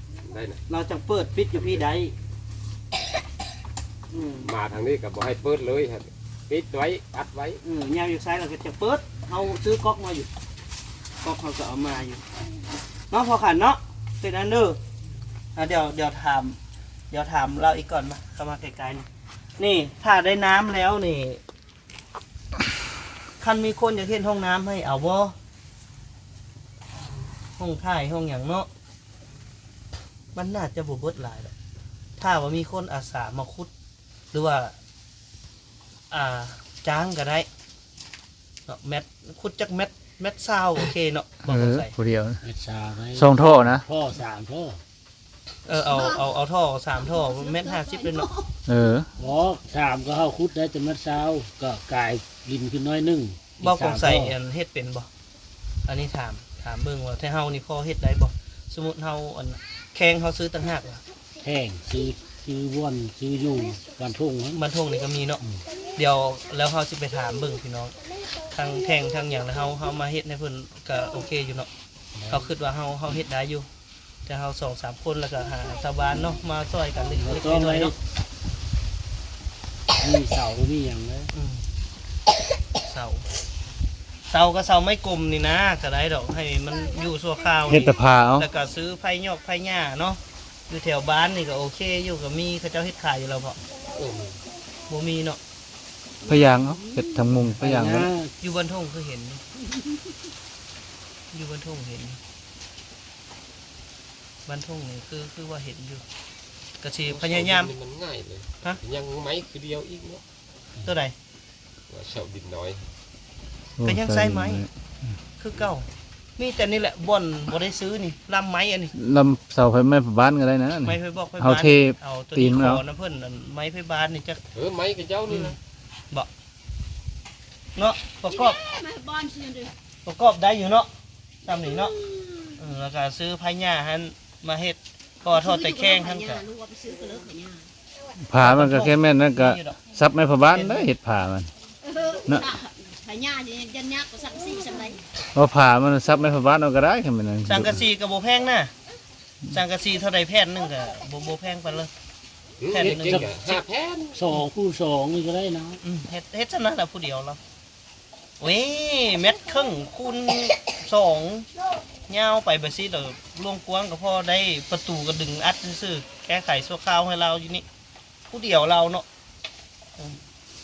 ได้นะเราจังเปิดปิดอยู่พี่ได้อืม มาทางนี้ก็บอกให้เปิดเลยครับปิดไว้อัดไว้เออยาวอยู่ซ้ายเราก็จะเปิดเราซื้อก๊อกมาอยู่ ก๊อกเขาก็เอามาอยู่เนาะพอขันเนาะเป็นอันเดอร์อะเดี๋ยวเดี๋ยวถาม เดี๋ยวถามเราอีกก่อนมาเข้ามาไกลๆนี่นี่ถ้าได้น้ำแล้วนี่คันมีคนจะเทนห้องน้ำให้เอาบ่ห้องท่ายห้องอย่างเนาะมันน่าจะบ่เบิดหลายหรอกถ้าว่ามีคนอาสามาคุด หรือว่า อ่าจ้างก็ได้เนาะแมทคุดจักแมท แมทซาวโอเคเนาะบอเอกอใส่ผู้เดียวเม็ดชาไว้สองท่อนะท่อสามท่อเออเอาเอาเอาท่อสามท่อแมทห้าสิบเลยเนาะเออ บอกสามก็เข้าคุดได้จะเม็ดเช้าก็กายลินขึ้นน้อยหนึงบอกกงใส่ท่อันเฮ็ดเป็นบ่อันนี้ถามถามเบิ่งว่าถ้าเฮานี่พอเฮ็ดได้บ่สมมุติเฮาอันแข้งเฮาซื้อต่างหากล่ะแท่งซื้อซื้อว่อนซื้ออยู่วันทุ่งมั้งมันทงนี่ก็มีเนาะ เดี๋ยวแล้วเฮาสิไปถามเบิ่งพี่น้องทางแท่งทางหยังแล้วเฮาเฮามาเฮ็ดให้เพิ่นก็โอเคอยู่เนาะเขาคิดว่าเฮาเฮาเฮ็ดได้อยู่แต่เฮาสองสามคนแล้วก็หาชาวบ้านเนาะมาช่วยกันเล็แล้วกก็ๆน้อไว้ยๆเนาะมีเสามีอย่างเลยอืมเสาเสาก็เสาไม่กลมนี่นะก็ได้ดอกให้มันอยู่ชั่วคราวเฮ็ดนี่ แตะพาเอาแล้วก็ซื้อไผ่ยอกไผ่หญ้าเนาะอยู่แถวบ้านนี่ก็โอเคอยู่ก็มีเขาเจ้าเฮ็ดขายอยู่แล้วเพาะบ่มีเนาะ พะยางเอาเฮ็ดทางมุงพะยางนะเอาอยู่บนทงคือเห็น อยู่อยู่บนทงเห็นอยู่บนทงนี่คือคือว่าเห็นอยู่ก็สิพยายาม มันง่ายเลยฮะ ยังไม้คือเดียวอีกเนาะตัวใด ว่าเสาดินน้อยก็ยังใส่ไหม คือเก่ามีแต่นี่แหละบ่อนบ่ได้ซื้อนี่ลำไม้อันนี้ลำเสาไฟไม้บ้านก็ได้นะ ไม้ไฟบอกไฟเอาบ้านเทเอาตัวตีนี้นมันขเอาอน้ำเพิ่นอันไม้ไฟบ้านนี่จะเออไม้กับเจ้านี่นะ เนาะประกอบแม่บ้านเชียนเลยประกอบได้อยู่เนาะตามนี้เนาะเออแล้วก็ซื้อไผ่หญ้าหันมาเฮ็ดก็ทอดแต่แข้งหันก็ลูกว่าไปซื้อก็เลิกขายยาผ่ามันก็แค่แม่นนั่นก็มีอยู่ดอกซับไม้ผ้าบ้านได้เห็ดผ่ามันเออน่ะขายยาเนี่ยยันยักษ์ก็สั่งสี่สั่งไรเพราะผ่ามันซับไม้ผ้าบ้านเอาก็ได้แค่มันนั่นสังกะสีก็บ่แพงนะสังกะสีเท่าใดแผ่นหนึงก็บ่บ่แพงปานเลยอืม แผ่นหนึ่เฮ็งดเก่งอะห้าแผ่นสองคู่สองนี่ก็ได้นะอืมเฮ็ดเฮ็ดซะนะล่ะผู้เดียวเราเว้ยเม็ดครึ่งคูณสองยาวไปแบบซี่เด้อลวงกว้างก็พอได้ประตูก็ดึงอัดซื่อๆแก้ไขชั่วคราวให้เราอยู่นี่ผู้เดียวเราเนาะอืม